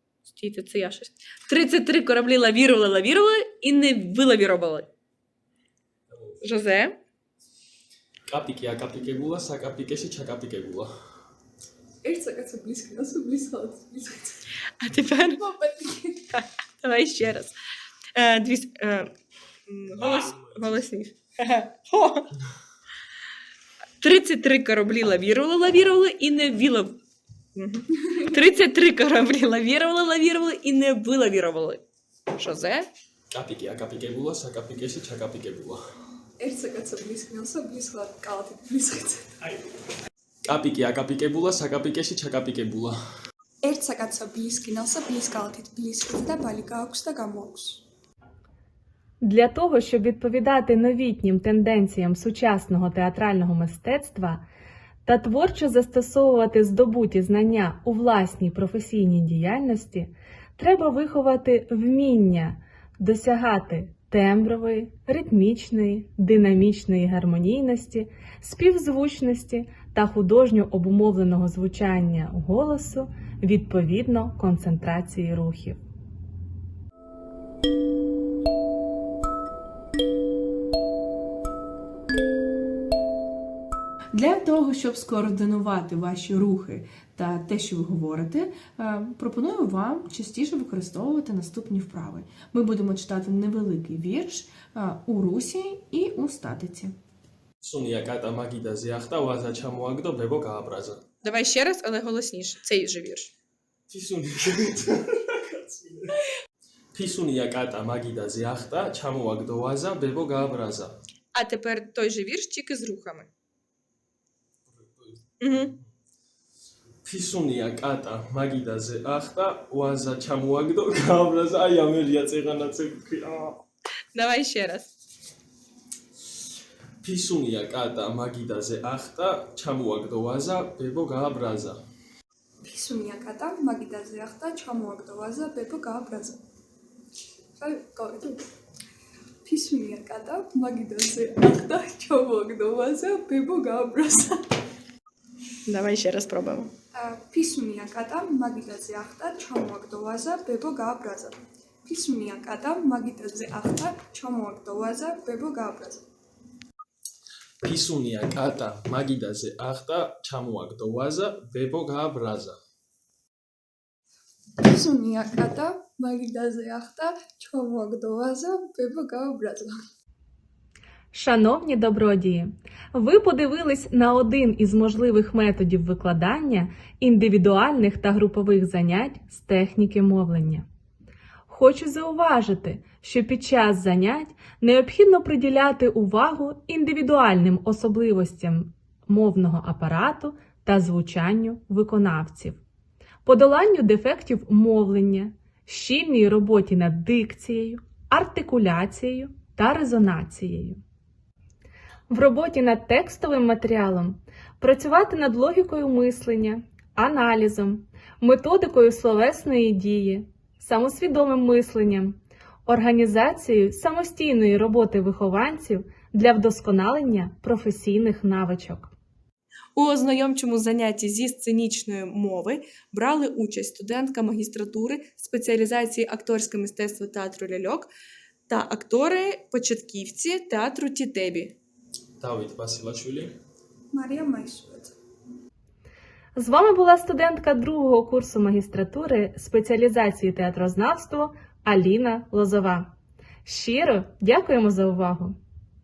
Стійте, це я щось. 33 кораблі лавірували, лавірували, і не вилавірували. José. Capike, Acapikegula, Sacapikeshi, Chacapikegula. Echt, така це близько, я це близько, близько. А тепер... Так, давай ще раз. Е, дві... Е, голос... Голосніше. Хо! 33 кораблі лавірували, лавірували і не вілав. 33 кораблі лавірували, лавірували і не вилавірували. Що це? Капіки, а капіки було, а капіки ще, капіки було ერთსაკაც მისკნელსა მისხლა კალათით მისხეთ. კაპიკი აკაპიკებულა, საკაპიკეში ჩაკაპიკებულა. ერთსაკაცა ბლისკინალსა ბლისკალათით ბლისხეთ და ბალი გააქვს და გამოაქვს. Для того, щоб відповідати новітнім тенденціям сучасного театрального мистецтва та творчо застосовувати здобуті знання у власній професійній діяльності, треба виховати вміння досягати тембрової, ритмічної, динамічної гармонійності, співзвучності та художньо обумовленого звучання голосу відповідно концентрації рухів. Для того, щоб скоординувати ваші рухи та те, що ви говорите, е, пропоную вам частіше використовувати наступні вправи. Ми будемо читати невеликий вірш е, у русі і у статиці. Давай ще раз, але голосніше. Цей же вірш. А тепер той же вірш, тільки з рухами. ფისუნია კატა მაგიდაზე ახტა უანზა ჩამოაგდო გააბრაზა აი ამელია წეღანაცეკი აა давай еще раз. ფისუნია კატა მაგიდაზე ახტა ჩამოაგდო ვაზა ბებო გააბრაზა. ფისუნია კატა მაგიდაზე ახტა ჩამოაგდო ვაზა ბებო გააბრაზა. აი კორექტ ფისუნია კატა მაგიდაზე ახტა ჩამოაგდო ვაზა ბებო გააბრაზა. Давай еще раз пробуем. Э, Писмия кота магитазе ахта ჩამოაგდო ვაზა ბებო გააბრაზა. Писмия кота магитазе ахта ჩამოაგდო ვაზა ბებო გააბრაზა. ფისუნია კატა მაგიდაზე ახტა ჩამოაგდო ვაზა ბებო გააბრაზა. ფისუნია კატა მაგიდაზე ახტა ჩამოაგდო ვაზა ბებო გააბრაზა. Шановні добродії, ви подивились на один із можливих методів викладання індивідуальних та групових занять з техніки мовлення. Хочу зауважити, що під час занять необхідно приділяти увагу індивідуальним особливостям мовного апарату та звучанню виконавців, подоланню дефектів мовлення, щільній роботі над дикцією, артикуляцією та резонацією. В роботі над текстовим матеріалом працювати над логікою мислення, аналізом, методикою словесної дії, самосвідомим мисленням, організацією самостійної роботи вихованців для вдосконалення професійних навичок. У ознайомчому занятті зі сценічної мови брали участь студентка магістратури спеціалізації акторське мистецтво театру ляльок та актори-початківці театру Тітебі. Давид Василашвілі, Марія Майшвець. З вами була студентка другого курсу магістратури спеціалізації театрознавства Аліна Лозова. Щиро дякуємо за увагу!